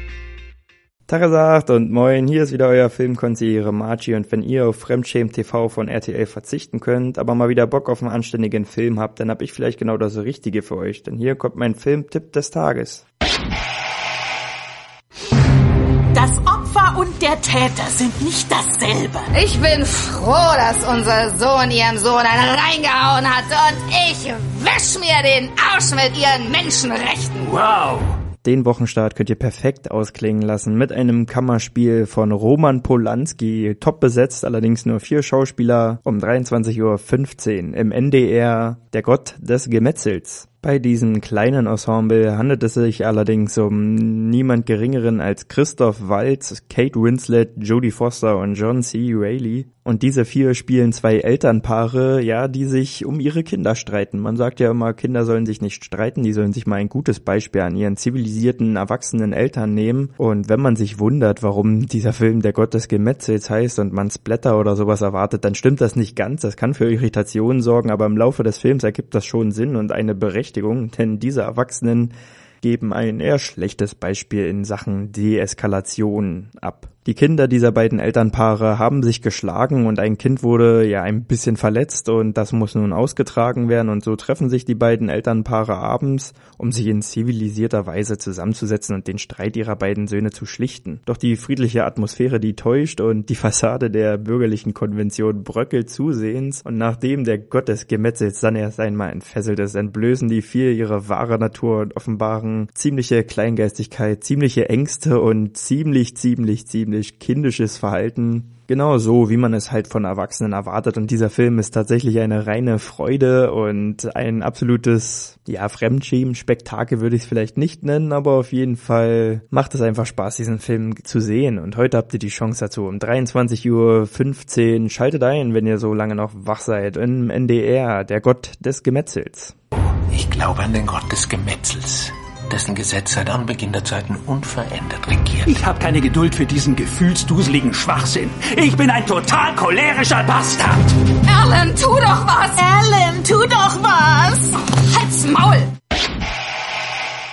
Tagesacht und moin, hier ist wieder euer Filmkonsigliere Margie und wenn ihr auf Fremdschämen TV von RTL verzichten könnt, aber mal wieder Bock auf einen anständigen Film habt, dann hab ich vielleicht genau das Richtige für euch, denn hier kommt mein Filmtipp des Tages. Und der Täter sind nicht dasselbe. Ich bin froh, dass unser Sohn ihrem Sohn einen reingehauen hat und ich wisch mir den Arsch mit ihren Menschenrechten. Wow. Den Wochenstart könnt ihr perfekt ausklingen lassen mit einem Kammerspiel von Roman Polanski, top besetzt, allerdings nur vier Schauspieler um 23.15 Uhr im NDR, der Gott des Gemetzels. Bei diesem kleinen Ensemble handelt es sich allerdings um niemand geringeren als Christoph Waltz, Kate Winslet, Jodie Foster und John C. Reilly. Und diese vier spielen zwei Elternpaare, ja, die sich um ihre Kinder streiten. Man sagt ja immer, Kinder sollen sich nicht streiten, die sollen sich mal ein gutes Beispiel an ihren zivilisierten, erwachsenen Eltern nehmen. Und wenn man sich wundert, warum dieser Film der Gott des Gemetzels heißt und man Splatter oder sowas erwartet, dann stimmt das nicht ganz. Das kann für Irritationen sorgen, aber im Laufe des Films ergibt das schon Sinn und eine Berechtigung, denn diese Erwachsenen geben ein eher schlechtes Beispiel in Sachen Deeskalation ab. Die Kinder dieser beiden Elternpaare haben sich geschlagen und ein Kind wurde ja ein bisschen verletzt und das muss nun ausgetragen werden und so treffen sich die beiden Elternpaare abends, um sich in zivilisierter Weise zusammenzusetzen und den Streit ihrer beiden Söhne zu schlichten. Doch die friedliche Atmosphäre, die täuscht und die Fassade der bürgerlichen Konvention bröckelt zusehends und nachdem der Gott des Gemetzels dann erst einmal entfesselt ist, entblößen die vier ihre wahre Natur und offenbaren ziemliche Kleingeistigkeit, ziemliche Ängste und ziemlich, ziemlich, ziemlich ziemlich kindisches Verhalten. Genau so, wie man es halt von Erwachsenen erwartet. Und dieser Film ist tatsächlich eine reine Freude und ein absolutes, ja, Fremdschämen-Spektakel würde ich es vielleicht nicht nennen, aber auf jeden Fall macht es einfach Spaß, diesen Film zu sehen. Und heute habt ihr die Chance dazu. Um 23.15 Uhr schaltet ein, wenn ihr so lange noch wach seid, im NDR, der Gott des Gemetzels. Ich glaube an den Gott des Gemetzels dessen Gesetz seit Anbeginn der Zeiten unverändert regiert. Ich habe keine Geduld für diesen gefühlsduseligen Schwachsinn. Ich bin ein total cholerischer Bastard. Alan, tu doch was! Alan, tu doch was! Halt's Maul!